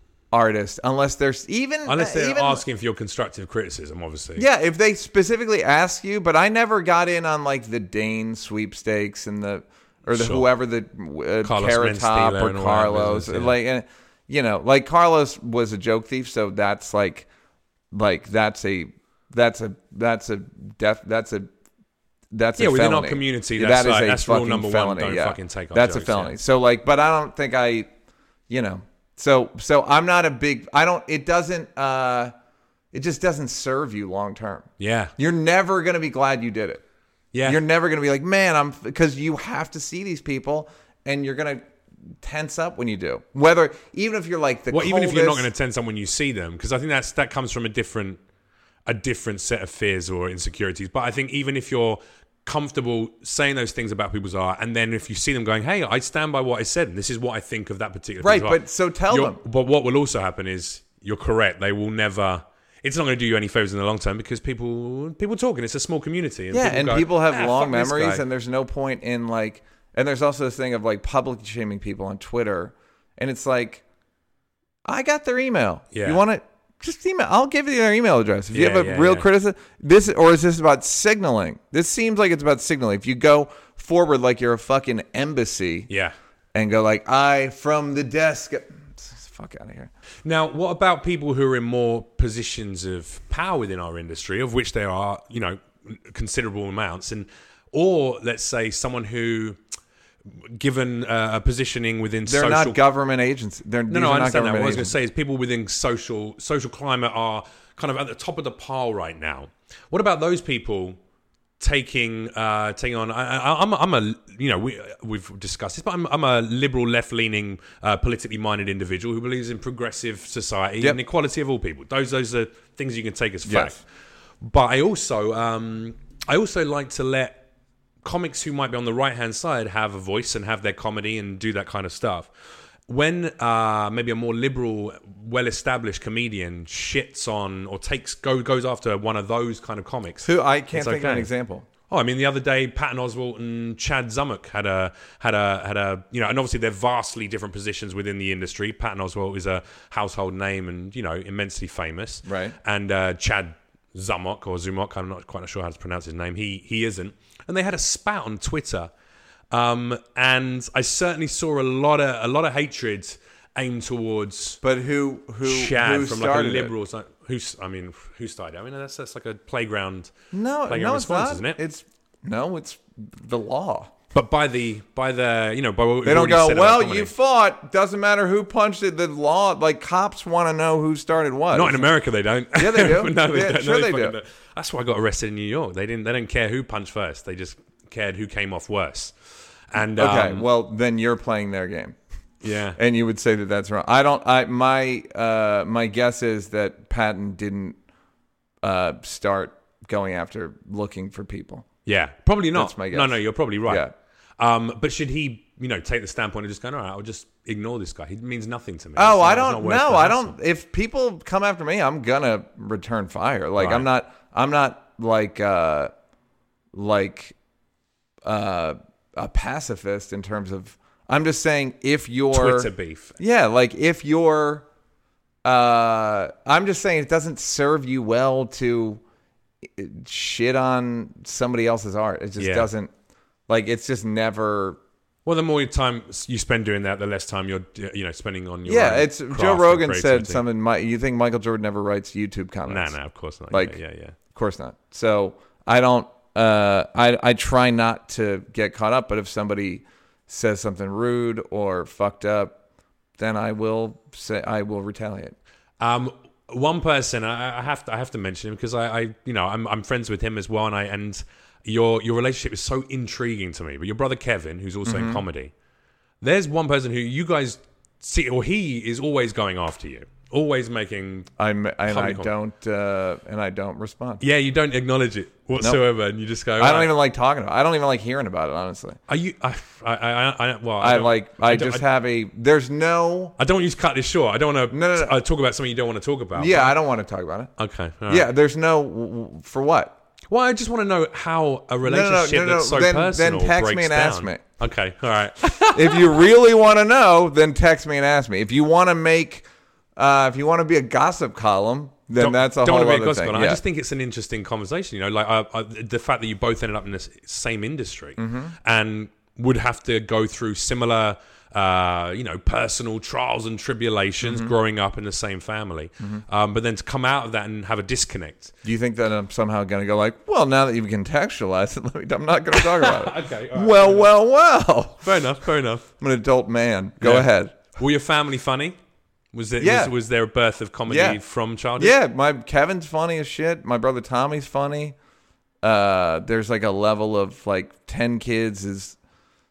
artist unless there's even Unless they're even, asking for your constructive criticism, obviously. yeah, if they specifically ask you, but I never got in on like the Dane sweepstakes and the or the Sure. whoever the uh, Carlos Carrot Top Mencia or and all that Carlos, business, yeah. like and, you know, like Carlos was a joke thief, so that's like, like that's a that's a that's a death that's a that's Yeah, a within our felony. community, Yeah, that's that is like- a that's rule fucking number one, felony, don't yeah. fucking take on that's jokes, a yeah. felony. So like, but I don't think I, you know, so so I'm not a big. I don't. It doesn't. uh It just doesn't serve you long term. Yeah. You're never going to be glad you did it. Yeah. You're never going to be like, man, I'm because you have to see these people and you're going to tense up when you do. Whether even if you're like the Well, even if you're not coldest- going to attend someone, you see them because I think that's that comes from a different a different set of fears or insecurities. But I think even if you're comfortable saying those things about people's art, and then if you see them going, "Hey, I stand by what I said, and this is what I think of that particular," Right, piece of art," but so tell you're- them. But what will also happen is you're correct. They will never. It's not going to do you any favors in the long term because people people talk and it's a small community. And yeah, people and go, people have "Ah, long fuck this memories, guy." and there's no point in like, and there's also this thing of like public shaming people on Twitter, and it's like, I got their email. Yeah. you want to just email. I'll give you their email address. If you Yeah, have a yeah, real yeah. criticism, this or is this about signaling? This seems like it's about signaling. If you go forward like you're a fucking embassy, Yeah. and go like I from the desk, fuck out of here. Now, what about people who are in more positions of power within our industry, of which there are, you know, considerable amounts, and or let's say someone who, given uh, a positioning within They're social, not government agents. They're no, no, I not understand that. government What I was going to agents. say is people within social social climate are kind of at the top of the pile right now. What about those people? Taking uh, taking on, I, I, I'm, a, I'm a you know we we've discussed this, but I'm, I'm a liberal, left leaning, uh, politically minded individual who believes in progressive society Yep. and equality of all people. Those those are things you can take as fact. Yes. But I also um, I also like to let comics who might be on the right hand side have a voice and have their comedy and do that kind of stuff. When uh, maybe a more liberal, well established comedian shits on or takes go goes after one of those kind of comics. Who I can't It's think of an okay. example. Oh, I mean, the other day, Patton Oswalt and Chad Zummock had a had a had a you know, and obviously they're vastly different positions within the industry. Patton Oswalt is a household name and you know immensely famous, Right. And uh, Chad Zummock or Zumok, I'm not quite sure how to pronounce his name. He he isn't, and they had a spout on Twitter, um, and I certainly saw a lot of a lot of hatred aimed towards But who who Chad who from like a started it? liberal. side- Who's I mean, who started? it? I mean, that's that's like a playground. No, playground no, it's response, not. isn't it? It's no, it's the law. But by the by the you know by what we've They don't already go. said Well, about comedy." you fought. Doesn't matter who punched it. The law, like cops, want to know who started what. not in America they don't. Yeah, they do. no, they Yeah, don't. sure No, they they fucking do. don't. That's why I got arrested in New York. They didn't. They don't care who punched first. They just cared who came off worse. And Okay, um, well then you're playing their game, yeah, and you would say that that's wrong. I don't. I my uh my guess is that Patton didn't uh start going after looking for people. yeah, probably not. That's my No, guess. no, you're probably right. Um, but should he, you know, take the standpoint of just going, all right, I'll just ignore this guy. He means nothing to me. It's Oh, not- I it's not don't worth know. the I hassle. don't. If people come after me, I'm gonna return fire. Like Right. I'm not. I'm not like uh, like uh, a pacifist in terms of. I'm just saying if you're Twitter beef. yeah, like if you're uh I'm just saying it doesn't serve you well to uh, shit on somebody else's art. It just Yeah. doesn't like it's just never Well, the more time you spend doing that, the less time you're, you know, spending on your Yeah, own it's craft Joe and Rogan said creativity. something my you think Michael Jordan never writes YouTube Nah, comments. nah, of course not. Like- yeah, yeah, yeah. Of course not. So I don't. Uh, I I try not to get caught up, but if somebody says something rude or fucked up, then I will say I will retaliate. Um, one person I, I have to I have to mention him because I, I you know I'm I'm friends with him as well, and I and your your relationship is so intriguing to me. But your brother Kevin, who's also Mm-hmm. in comedy, there's one person who you guys see, or he is always going after you, always making. I'm and I Comical. don't uh, and I don't respond. Yeah, you don't acknowledge it whatsoever, and you just go. I "Ah, don't even like talking about. It. I don't even like hearing about it. Honestly, Are you? I I I, I well, I, don't- like I, don't- just I, have a. There's no. I don't want you to cut this short. I don't want to No, no, no. uh, talk about something you don't want to talk about. Yeah, I don't want to talk about it. Okay. all right. Yeah, there's no w- w- for what. Well, I just want to know how a no, relationship no, no, that's so then- then personal text me breaks and ask down. me. Okay, all right. if you really want to know, then text me and ask me. If you want to make, uh, if you want to be a gossip column, then that's a don't whole wanna other be a gossip thing. column. Yeah. I just think it's an interesting conversation. You know, like I, I, the fact that you both ended up in the same industry Mm-hmm. and would have to go through similar, uh, you know, personal trials and tribulations Mm-hmm. growing up in the same family, um, but then to come out of that and have a disconnect. Do you think that I'm somehow going to go like, well, now that you've contextualized it, let me, I'm not going to talk about it. Okay, all right, well, well, well. Fair enough. Fair enough. I'm an adult man. Go Yeah. ahead. Were your family funny? Was it? Yeah. Was, was there a birth of comedy Yeah. from childhood? Yeah, my Kevin's funny as shit. My brother Tommy's funny. Uh, there's like a level of like ten kids is